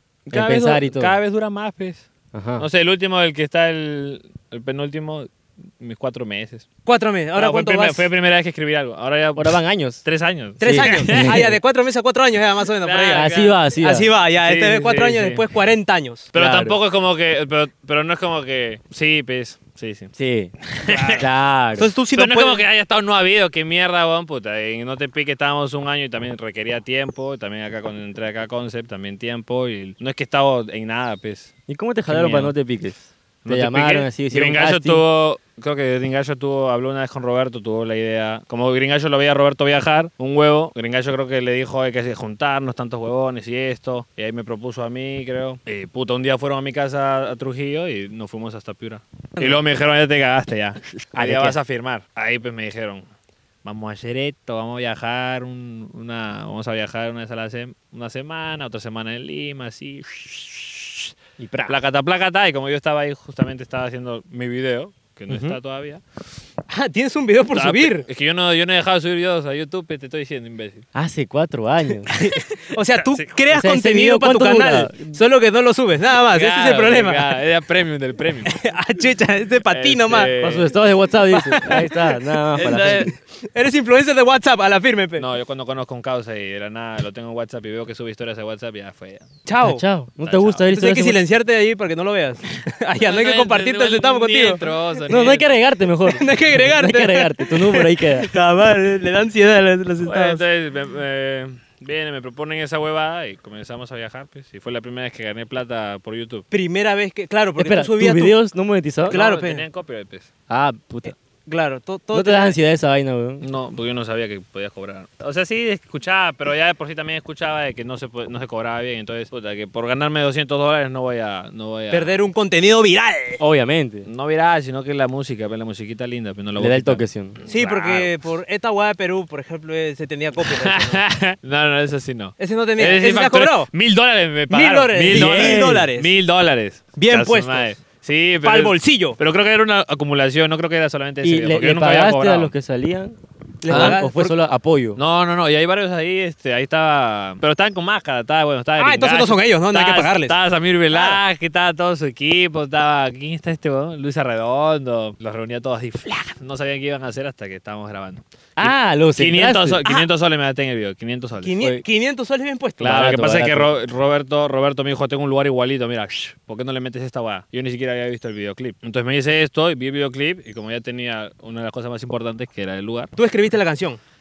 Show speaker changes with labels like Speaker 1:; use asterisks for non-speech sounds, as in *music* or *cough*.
Speaker 1: Cada
Speaker 2: en
Speaker 1: vez
Speaker 2: pensar
Speaker 1: du-
Speaker 2: y todo. Ah.
Speaker 1: Cada vez dura más, pues.
Speaker 2: Ajá.
Speaker 1: No sé, el último, el que está el, el penúltimo, mis cuatro meses.
Speaker 3: Cuatro meses.
Speaker 1: Ah,
Speaker 3: Ahora,
Speaker 1: fue,
Speaker 3: ¿cuánto
Speaker 1: primer-
Speaker 3: vas?
Speaker 1: fue la primera vez que escribí algo. Ahora ya
Speaker 2: Ahora van
Speaker 3: *laughs*
Speaker 2: años.
Speaker 1: tres años.
Speaker 3: Tres
Speaker 2: Sí.
Speaker 1: *laughs*
Speaker 3: años. Ah, ya, de cuatro meses a cuatro años, ya, más o menos. por ahí.
Speaker 1: Claro,
Speaker 2: así va, así va.
Speaker 3: Así va, ya.
Speaker 1: Ah, Sí,
Speaker 3: este de
Speaker 1: sí,
Speaker 3: cuatro años,
Speaker 1: sí.
Speaker 3: después 40 años.
Speaker 1: Pero
Speaker 2: Claro.
Speaker 1: tampoco es como que. Pero, pero no es como que. Sí, pues. Sí, sí.
Speaker 3: *laughs*
Speaker 2: Sí. Claro.
Speaker 3: Entonces tú sí
Speaker 1: pero no
Speaker 3: no puedes...
Speaker 1: es como que haya estado no habido, qué mierda, weón, puta. En No te pique, estábamos un año y también requería tiempo. También acá cuando entré acá a Concept, también tiempo. Y no es que he estado en nada, pues.
Speaker 2: ¿Y cómo te jalaron
Speaker 1: miedo.
Speaker 2: para no te piques? Te
Speaker 1: No
Speaker 2: llamaron
Speaker 1: pique.
Speaker 2: así, hicieron
Speaker 1: Gringallo
Speaker 2: casting.
Speaker 1: tuvo. Creo que Gringallo tuvo, habló una vez con Roberto, tuvo la idea. Como Gringallo lo veía a Roberto viajar, un huevo. Gringallo creo que le dijo hay que juntarnos, tantos huevones y esto. Y ahí me propuso a mí, creo. Y puta, un día fueron a mi casa a Trujillo y nos fuimos hasta Piura. Y luego me dijeron, ya te cagaste ya.
Speaker 2: *laughs* ¿A
Speaker 1: Ahí
Speaker 2: qué
Speaker 1: ya
Speaker 2: qué?
Speaker 1: vas a firmar. Ahí pues me dijeron, vamos a hacer esto, vamos a viajar un- una, vamos a viajar una vez a la sem- una semana, otra semana en Lima, así.
Speaker 2: Y pra.
Speaker 1: Placata, placata. Y como yo estaba ahí, justamente estaba haciendo mi video, que no
Speaker 2: Ujú.
Speaker 1: está todavía.
Speaker 3: Ah, tienes un video por
Speaker 1: Ah,
Speaker 3: subir.
Speaker 1: Es que yo no, yo no he dejado de subir videos a YouTube, te estoy diciendo, imbécil.
Speaker 2: Hace cuatro
Speaker 3: *laughs*
Speaker 2: años.
Speaker 3: O sea, tú
Speaker 1: Sí.
Speaker 3: creas
Speaker 2: O sea, ese video,
Speaker 3: contenido para tu
Speaker 2: ¿cuánto
Speaker 3: canal, solo que no lo subes, nada más. Ah, ese es el
Speaker 1: Claro,
Speaker 3: problema.
Speaker 1: claro, Era premium del premium.
Speaker 3: *laughs* ah, chucha, este para ti
Speaker 1: Este,
Speaker 3: nomás.
Speaker 2: Para sus estados de WhatsApp dice. Ahí está, nada más para la gente.
Speaker 1: Entonces,
Speaker 3: Eres influencer de WhatsApp, a la firme, pe.
Speaker 1: no, yo cuando conozco un causa y de la nada lo tengo en WhatsApp y veo que sube historias a WhatsApp, ya fue. ya.
Speaker 3: Chao.
Speaker 2: Ah, chao. No te
Speaker 1: Chao,
Speaker 2: gusta
Speaker 1: chao.
Speaker 2: ver
Speaker 3: Entonces hay que
Speaker 2: historias de-
Speaker 3: silenciarte de ahí para que no lo veas. *laughs* Ah, ya, no hay que compartirte el
Speaker 1: no,
Speaker 3: estamos
Speaker 1: ni
Speaker 3: contigo.
Speaker 1: entro, oso, ni
Speaker 2: No, no hay que
Speaker 1: entro.
Speaker 2: agregarte mejor.
Speaker 3: *laughs* No hay que agregarte.
Speaker 2: No hay que agregarte. Tu número ahí
Speaker 3: *laughs*
Speaker 2: queda.
Speaker 3: Jamás, le da ansiedad a los, los
Speaker 1: Bueno,
Speaker 3: estados.
Speaker 1: entonces, me, me- viene, me proponen esa huevada y comenzamos a viajar. Pues, y fue la primera vez que gané plata por YouTube.
Speaker 3: Primera vez que. Claro, porque
Speaker 2: Espera,
Speaker 3: tú subías
Speaker 2: ¿tus
Speaker 3: tu-
Speaker 2: videos no monetizados?
Speaker 3: Claro,
Speaker 1: no,
Speaker 3: pe.
Speaker 1: tenían copyright, pues.
Speaker 2: Ah, puta.
Speaker 3: Claro, to- todo.
Speaker 2: No te das ansiedad esa vaina, weón.
Speaker 1: No, porque yo no sabía que podías cobrar. O sea, sí escuchaba, pero ya de por sí también escuchaba de que no se, po- no se cobraba bien. Entonces, puta, que por ganarme 200 dólares no voy a... No voy a
Speaker 3: Perder un contenido viral.
Speaker 2: Obviamente.
Speaker 1: No viral, sino que la música, pues, la musiquita linda, pero no la voy
Speaker 2: Le da
Speaker 1: a
Speaker 2: el
Speaker 1: quitar.
Speaker 2: toque, sí. o no.
Speaker 3: Sí, porque por esta guada de Perú, por ejemplo, eh, se tenía copyright.
Speaker 1: *laughs*
Speaker 3: ¿no?
Speaker 1: no, no, eso sí no.
Speaker 3: Ese no tenía.
Speaker 1: Ese sí
Speaker 3: Ese se ha
Speaker 1: facturé-
Speaker 3: cobrado.
Speaker 1: Mil dólares me pagaron.
Speaker 3: dólares, bien. Mil
Speaker 1: Mil
Speaker 3: dólares.
Speaker 1: dólares. Mil dólares.
Speaker 3: Bien
Speaker 1: Puta su
Speaker 3: puestos.
Speaker 1: madre. Sí, pero...
Speaker 3: Para el bolsillo.
Speaker 1: Pero creo que era una acumulación, no creo que era solamente ese
Speaker 2: ¿Y
Speaker 1: video,
Speaker 2: le,
Speaker 1: porque
Speaker 2: le
Speaker 1: yo nunca había
Speaker 2: pagaste a
Speaker 1: cobrado.
Speaker 2: los que salían?
Speaker 3: Le
Speaker 2: ¿O-
Speaker 3: pagaste
Speaker 2: ¿O fue
Speaker 3: por-
Speaker 2: solo apoyo?
Speaker 1: Ah, No, no, no, y hay varios ahí, este, ahí estaba, pero estaban con máscara, estaba, bueno, estaba
Speaker 3: Ah,
Speaker 1: Gringacho,
Speaker 3: entonces no son ellos, ¿no? No hay que
Speaker 1: estaba-
Speaker 3: pagarles.
Speaker 1: Estaba Samir Velázquez, estaba todo su equipo, estaba, ¿quién está este, weón? Luis Arredondo, los reunía todos así, ¡flac! no sabían qué iban a hacer hasta que estábamos grabando.
Speaker 2: Ah, los
Speaker 1: 500,
Speaker 2: entraste.
Speaker 1: sol- 500 soles me gasté en el video, 500 soles.
Speaker 3: Quini-
Speaker 2: Oye.
Speaker 3: 500 soles bien puestos.
Speaker 1: Claro, lo que
Speaker 2: Barato,
Speaker 1: pasa
Speaker 2: barato.
Speaker 1: es que Ro- Roberto, Roberto me dijo, tengo un lugar igualito, mira, shh, ¿por qué no le metes esta weá? Yo ni siquiera había visto el videoclip. Entonces me hice esto, y vi el videoclip, y como ya tenía una de las cosas más importantes, que era el lugar,
Speaker 3: Tú escribiste la canción.